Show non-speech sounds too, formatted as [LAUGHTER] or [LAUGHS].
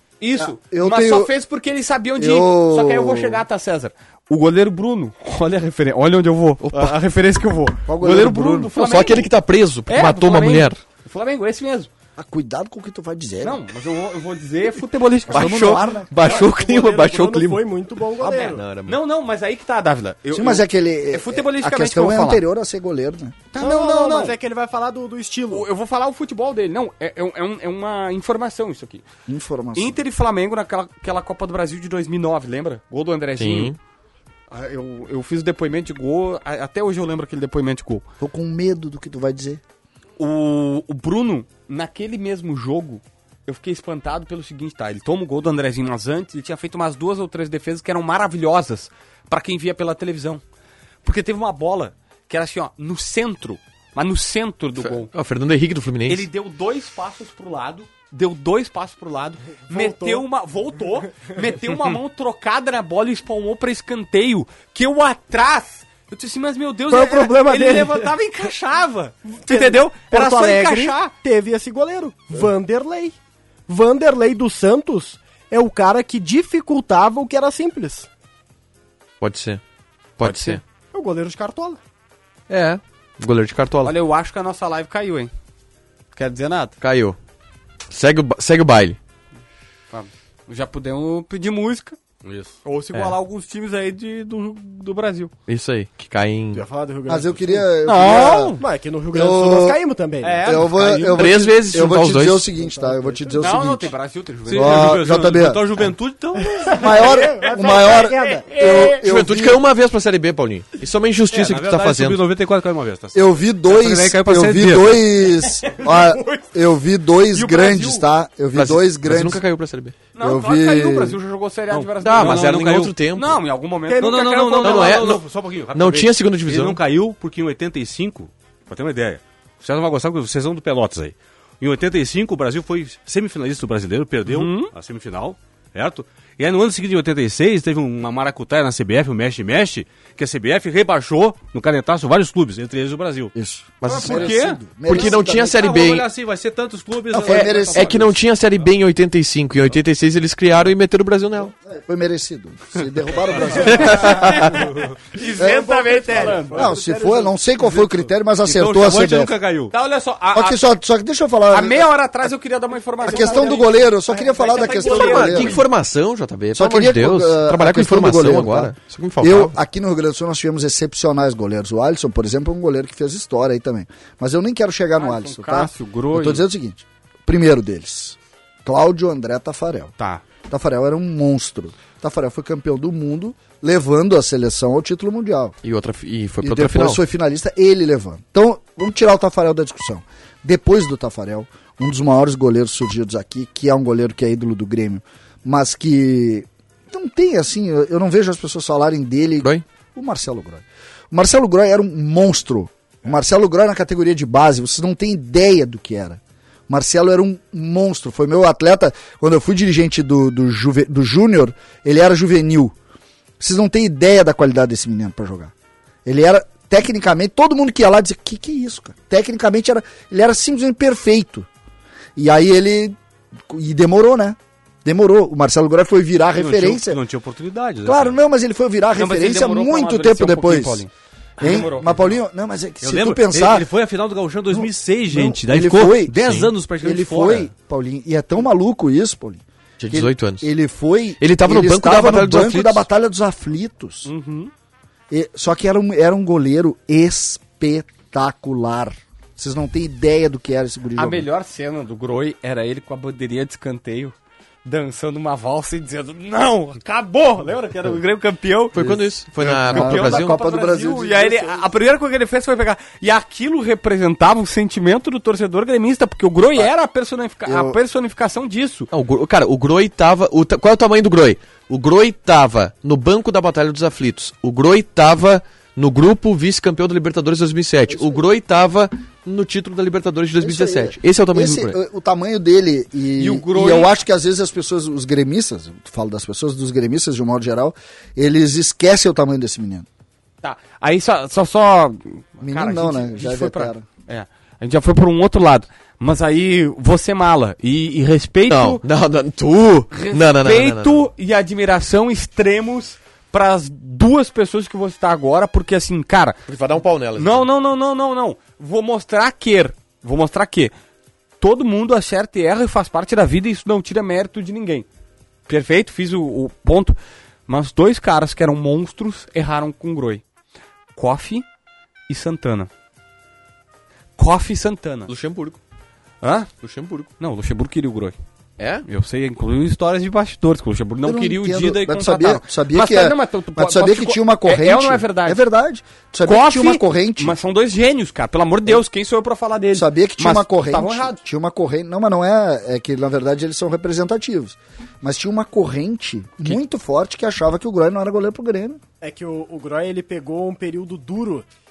isso. Ah, Eu mas tenho- só fez porque ele sabia onde Eu- ir. Só que aí eu vou chegar, tá, César? O goleiro Bruno. [LAUGHS] Olha a referência. Olha onde eu vou. A, a referência que eu vou. Ah. [LAUGHS] Qual o goleiro goleiro Bruno? Bruno, Não, do Não, Flamengo. só aquele que tá preso, porque É, do matou uma Flamengo. mulher. Do Flamengo, esse mesmo. Ah, cuidado com o que tu vai dizer. né? Não, mas eu vou, eu vou dizer futebolístico. Baixou, né? baixou o clima, baixou o clima. Foi muito Ah, bom goleiro. Não, era Não, não, mas aí que tá, Dávila. Eu- Sim, mas eu- é aquele. É futebolisticamente A questão que eu vou é falar. anterior a ser goleiro, né? Tá, não, não, não. Mas é que ele vai falar do, do estilo. Eu- Eu vou falar o futebol dele. Não, é, é, um- é um- é uma informação isso aqui. Informação. Inter e Flamengo naquela aquela Copa do Brasil de 2009, lembra? Gol do Andrezinho. Sim. Ah, Eu, eu fiz o depoimento de gol, a- até hoje eu lembro aquele depoimento de gol. Tô com medo do que tu vai dizer. O, o Bruno, naquele mesmo jogo, eu fiquei espantado pelo seguinte, tá? Ele toma o gol do Andrezinho, mas antes ele tinha feito umas duas ou três defesas que eram maravilhosas pra quem via pela televisão. Porque teve uma bola que era assim, ó, no centro, mas no centro do gol. Ah, o Fernando Henrique do Fluminense. Ele deu dois passos pro lado, deu dois passos pro lado, meteu uma. Voltou, meteu uma mão trocada na bola e espalmou pra escanteio. Que eu atrás. Eu disse assim, mas meu Deus, Qual é o era- problema ele dele? levantava e [LAUGHS] encaixava. Tu entendeu? Porto Era só Alegre encaixar. teve esse goleiro, Vanderlei. Vanderlei dos Santos é o cara que dificultava o que era simples. Pode ser. Pode, ser. É o goleiro de cartola. É. Goleiro de cartola. Olha, eu acho que a nossa live caiu, hein? Quer dizer nada. Caiu. Segue o, ba- segue o baile. Já podemos pedir música. É. Isso. Ou se igualar alguns times aí de, do, do Brasil. Isso aí. Que cai em falar do Rio Mas eu queria. eu queria- Mas é que no Rio Grande do Sul Eu- nós caímos também. né? É, eu vou, eu vou três te, vezes, Eu vou juntar te os dizer dois. o seguinte, tá? Eu vou te dizer o não, não, seguinte. tem Brasil, tem Juventude. Sim, Ó, ju- ju- JB. juntou a juventude, então. maior, É, o maior. queda. Eu, eu Juventude vi, caiu uma vez pra Série B, Paulinho. Isso é uma injustiça que tu tá fazendo. subiu 94 caiu uma vez, tá certo? eu vi Essa daí dois. caiu pra Eu Série vi D. dois. [LAUGHS] ó, eu vi dois E o grandes, Brasil? tá? Eu vi Brasil- dois Brasil grandes. nunca caiu pra Série B. Não, eu claro que vi- caiu. O Brasil já jogou Série A de Brasil. Tá, não, mas não, era não em caiu. outro tempo. Não, em algum momento. Ele Não, nunca não, caiu não, não, pra não, Não, não, é- não, não- não, só um pouquinho. Não tinha segunda Ele divisão. não caiu porque em 85, pra ter uma ideia, vocês não vão gostar porque vocês são do Pelotas aí. Em 85, o Brasil foi semifinalista do brasileiro, perdeu Uhum. a semifinal, certo? E aí no ano seguinte, em 86, teve um, uma maracutaia na CBF, o Mexe Mexe, um que a CBF rebaixou no canetaço vários clubes, entre eles o Brasil. Isso. Mas Ah, isso- por quê? assim, é Merecido, Porque não merecido tinha também. Série B. Ah, vamos hein? olhar assim, vai ser tantos clubes. Não, foi ah, merecido. É que não tinha Série B em 85. Em 86 eles criaram e meteram o Brasil nela. Foi merecido. Se derrubaram o Brasil. Isentamente é. não, se for, não sei qual foi o critério, mas acertou a o Chavante CBF. nunca caiu. Tá, olha só. A, Só que, só, só que deixa eu falar. a- a meia hora atrás eu queria dar uma informação. A questão do goleiro, eu só queria falar da tá questão do goleiro. Informa- Que goleiro. informação, JB. Só Pelo amor queria de Deus. uh, a Trabalhar com questão do informação goleiro, agora. tá? Isso é que me faltava. Eu, aqui no Rio Grande do Sul, nós tivemos excepcionais goleiros. O Alisson, por exemplo, é um goleiro que fez história aí também. Mas eu nem quero chegar no Alisson, Alisson, Cássio, tá? Grohe. Eu tô dizendo o seguinte. Primeiro deles, Cláudio André Tafarel. Tá. Tafarel era um monstro. Tafarel foi campeão do mundo, levando a seleção ao título mundial. E, outra, fi- e foi e pra outra depois final. foi finalista, ele levando. Então, vamos tirar o Tafarel da discussão. Depois do Tafarel, um dos maiores goleiros surgidos aqui, que é um goleiro que é ídolo do Grêmio, mas que não tem assim, eu eu não vejo as pessoas falarem dele. Groy? O Marcelo Groy. O Marcelo Groy era um monstro. O Marcelo Groy na categoria de base, vocês não têm ideia do que era. O Marcelo era um monstro, foi meu atleta. Quando eu fui dirigente do, do, juve- do Júnior, ele era juvenil. Vocês não têm ideia da qualidade desse menino pra jogar. Ele era, tecnicamente, todo mundo que ia lá dizia, que que é isso, cara? Tecnicamente, era, ele era simplesmente perfeito. E aí ele, e demorou, né? Demorou. O Marcelo Groy foi virar Não tinha- referência. Não tinha oportunidade, né? Claro, cara? não, mas ele foi virar Não, mas ele referência demorou pra muito amadurecer tempo um depois. pouquinho, Hein? Demorou. mas Paulinho, não, mas é que Eu se lembro, tu pensar. ele, ele foi à final do Gauchão em 2006, gente. Daí ele ficou foi- 10 Sim. anos praticamente ele fora. foi, Paulinho, e é tão maluco isso, Paulinho. Tinha que 18 ele- anos. Ele foi. Ele tava no banco da estava Batalha dos banco Aflitos. da Batalha dos Aflitos. E- só que era um, era um goleiro espetacular. Vocês não têm ideia do que era esse guri A jogando. melhor cena do Groi era ele com a bandeirinha de escanteio, dançando uma valsa e dizendo, não, acabou! Lembra que era o Grêmio campeão? Foi quando isso? Foi na Campeão Copa do da Brasil? Copa- do Brasil de E aí ele- a primeira coisa que ele fez foi pegar. E aquilo representava o sentimento do torcedor gremista, porque o Groi era a, personifica- a Tá. eu- personificação disso. Não, o Gro- cara, o Groi tava. o ta- qual é o tamanho do Groi? O Groi tava no banco da Batalha dos Aflitos. O Groi tava no grupo vice-campeão da Libertadores 2007. O Groi tava no título da Libertadores de 2017. Esse é o tamanho Esse- do Groi. o, o tamanho dele e, E o Groen- e eu acho que às vezes as pessoas, os gremistas, eu falo das pessoas, dos gremistas de um modo geral, eles esquecem o tamanho desse menino. Tá. Aí só. só, só Menino a não, gente- né? a gente Já é foi pra- veterano. É. A gente já foi por um outro lado. Mas aí você é mala. E, e respeito. Não, não, não, tu. Não, não, não, não, não, não, Respeito não. e admiração extremos para as duas pessoas que vou citar agora, porque assim, cara, Porque vai dar um pau nela. Não, não, não, não, não, não. Vou mostrar que. Vou mostrar que. Todo mundo acerta e erra e faz parte da vida e isso não tira mérito de ninguém. Perfeito, fiz o, o ponto. Mas dois caras que eram monstros erraram com o Groi. Coffee e Santana. Coffee e Santana. assim. Luxemburgo. Hã? Luxemburgo. Não, o Luxemburgo queria o Groi. É? Eu sei, incluiu histórias de bastidores, que o Luxemburgo não, Eu queria entendo, o Dida e mas tu sabia, contrataram. tu sabia mas, que, tá, é- não, mas tu- tu mas po- tu sabia pode que te- tinha uma corrente. É, é ou não é verdade? É verdade. Tu sabia que Coffee, tinha uma corrente. Mas são dois gênios, cara. Pelo amor de Deus, quem sou eu pra falar dele? Tu sabia que tinha Mas uma corrente. Estavam errados. Tinha uma corrente. Não, mas não é. É que na verdade eles são representativos. Mas tinha uma corrente muito forte que achava que o Groy não era goleiro pro Grêmio. É que o, o Groy, ele pegou um período duro.